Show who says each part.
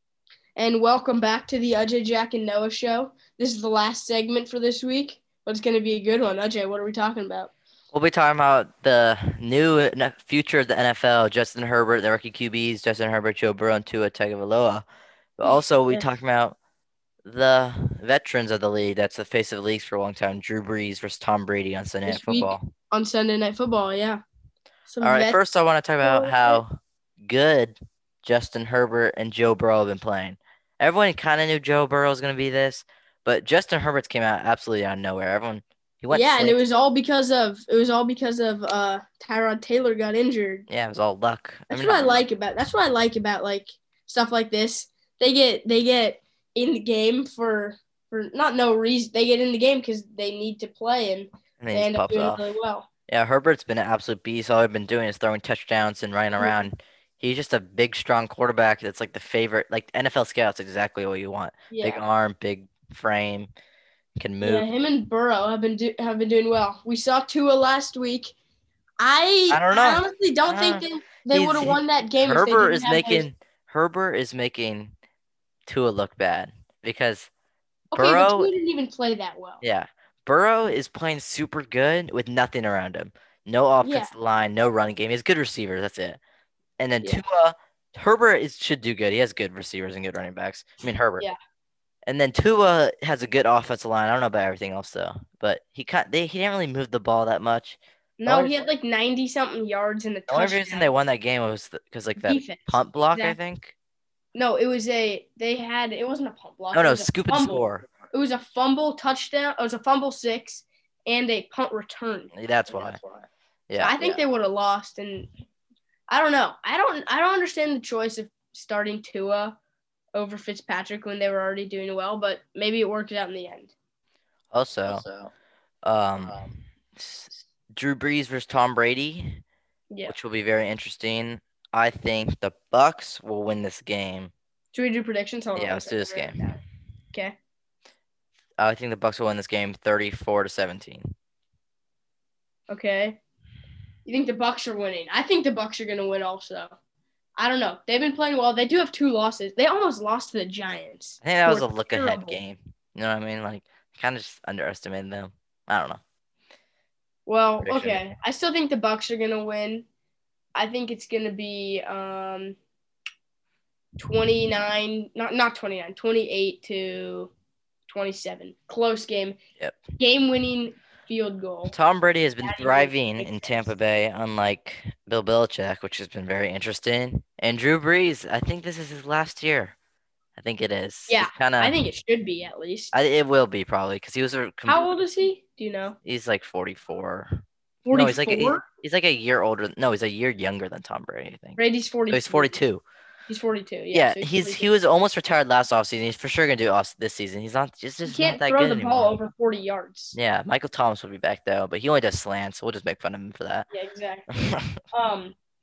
Speaker 1: and welcome back to the Ajay, Jack, and Noah show. This is the last segment for this week, but it's going to be a good one. Ajay, what are we talking about?
Speaker 2: We'll be talking about the new n- future of the NFL, Justin Herbert, the rookie QBs, Justin Herbert, Joe Burrow, and Tua Tagovailoa. But also, we
Speaker 1: Yeah.
Speaker 2: talking about the veterans of the league. That's the face of the leagues for a long time. Drew Brees versus Tom Brady on Sunday Night
Speaker 1: This week,
Speaker 2: Football.
Speaker 1: On Sunday Night Football, yeah. Some
Speaker 2: All right,
Speaker 1: vet-
Speaker 2: first I want to talk about
Speaker 1: Well,
Speaker 2: how good Justin Herbert and Joe Burrow have been playing. Everyone kind of knew Joe Burrow was going to be this, but Justin Herbert's came out absolutely out of nowhere. Everyone, he went.
Speaker 1: yeah, and it
Speaker 2: slant-
Speaker 1: was all because of it was all because of uh Tyrod Taylor got injured.
Speaker 2: yeah, it was all luck.
Speaker 1: That's
Speaker 2: mean,
Speaker 1: what I
Speaker 2: not
Speaker 1: like about that's what I like about like stuff like this. They get they get in the game for for not no reason. They get in the game because they need to play and
Speaker 2: And
Speaker 1: they
Speaker 2: then he just
Speaker 1: end up
Speaker 2: pops
Speaker 1: doing
Speaker 2: off.
Speaker 1: really well.
Speaker 2: Yeah, Herbert's been an absolute beast. All I've been doing is throwing touchdowns and running
Speaker 1: Yeah.
Speaker 2: around. He's just a big, strong quarterback. That's like the favorite. Like NFL scouts, exactly what you want.
Speaker 1: Yeah.
Speaker 2: Big arm, big frame, can move.
Speaker 1: Yeah, him and Burrow have been do- have been doing well. We saw Tua last week. I
Speaker 2: I don't know.
Speaker 1: honestly don't
Speaker 2: I
Speaker 1: think they, they
Speaker 2: He's-
Speaker 1: would have won that game. if they
Speaker 2: Herbert
Speaker 1: didn't
Speaker 2: is
Speaker 1: have those-
Speaker 2: making Herbert is making Tua look bad because
Speaker 1: okay, but
Speaker 2: Burrow-
Speaker 1: Tua didn't even play that well.
Speaker 2: yeah, Burrow is playing super good with nothing around him. No offensive line, no running game. He has good receivers, that's it. And then
Speaker 1: Yeah.
Speaker 2: Tua Herbert is, should do good. He has good receivers and good running backs. I mean Herbert.
Speaker 1: Yeah.
Speaker 2: And then Tua has a good offensive line. I don't know about everything else though, but he cut they he didn't really move the ball that much.
Speaker 1: No,
Speaker 2: only-
Speaker 1: he had like ninety something yards in a
Speaker 2: The only
Speaker 1: touchdown.
Speaker 2: reason they won that game was because like that
Speaker 1: Defense.
Speaker 2: punt block,
Speaker 1: Exactly.
Speaker 2: I think.
Speaker 1: No, it was a they had it wasn't a pump block. it
Speaker 2: No, Oh, no,
Speaker 1: was a
Speaker 2: scoop and
Speaker 1: fumble.
Speaker 2: score.
Speaker 1: It was a fumble touchdown. It was a fumble six and a punt return.
Speaker 2: That's why. Yeah.
Speaker 1: I think they would have lost, and I don't know. I don't. I don't understand the choice of starting Tua over Fitzpatrick when they were already doing well, but maybe it worked out in the end.
Speaker 2: Also, um, s- Drew Brees versus Tom Brady,
Speaker 1: Yeah.
Speaker 2: which will be very interesting. I think the Bucks will win this game.
Speaker 1: Should we do predictions? Hold on
Speaker 2: Yeah,
Speaker 1: one
Speaker 2: let's do this
Speaker 1: second.
Speaker 2: game.
Speaker 1: Okay.
Speaker 2: I think the Bucks will win this game, thirty-four to seventeen.
Speaker 1: Okay. You think the Bucks are winning? I think the Bucks are going to win also. I don't know. They've been playing well. They do have two losses. They almost lost to the Giants.
Speaker 2: I think that
Speaker 1: who
Speaker 2: was
Speaker 1: are
Speaker 2: a look-ahead
Speaker 1: terrible.
Speaker 2: game. You know what I mean? Like, kind of just underestimated them. I don't know.
Speaker 1: Well,
Speaker 2: Prediction.
Speaker 1: okay. I still think the Bucks are gonna win. I think it's gonna be um 29 not not 29 28 to 27 close game
Speaker 2: Yep.
Speaker 1: game winning field goal
Speaker 2: Tom Brady has been
Speaker 1: That is
Speaker 2: thriving
Speaker 1: makes
Speaker 2: in
Speaker 1: sense.
Speaker 2: Tampa Bay, unlike Bill Belichick, which has been very interesting. And Drew Brees, I think this is his last year. I think it is. He's
Speaker 1: Yeah,
Speaker 2: kinda,
Speaker 1: i think it should be at least
Speaker 2: I, it will be probably because he was a com-
Speaker 1: how old is he do you know
Speaker 2: he's like 44.
Speaker 1: 44
Speaker 2: No, he's like a, he's like a year older. No, he's a year younger than Tom Brady. I think.
Speaker 1: brady's 40
Speaker 2: So he's 42.
Speaker 1: he's 42 yeah,
Speaker 2: Yeah,
Speaker 1: so
Speaker 2: he's
Speaker 1: 42.
Speaker 2: he was almost retired last offseason. He's for sure gonna do off this season. He's not just
Speaker 1: He
Speaker 2: just
Speaker 1: can't
Speaker 2: not that
Speaker 1: throw
Speaker 2: good
Speaker 1: the
Speaker 2: anymore.
Speaker 1: ball over 40 yards
Speaker 2: Yeah, Michael Thomas will be back though, but he only does slants. So we'll just make fun of him for that.
Speaker 1: yeah exactly Um,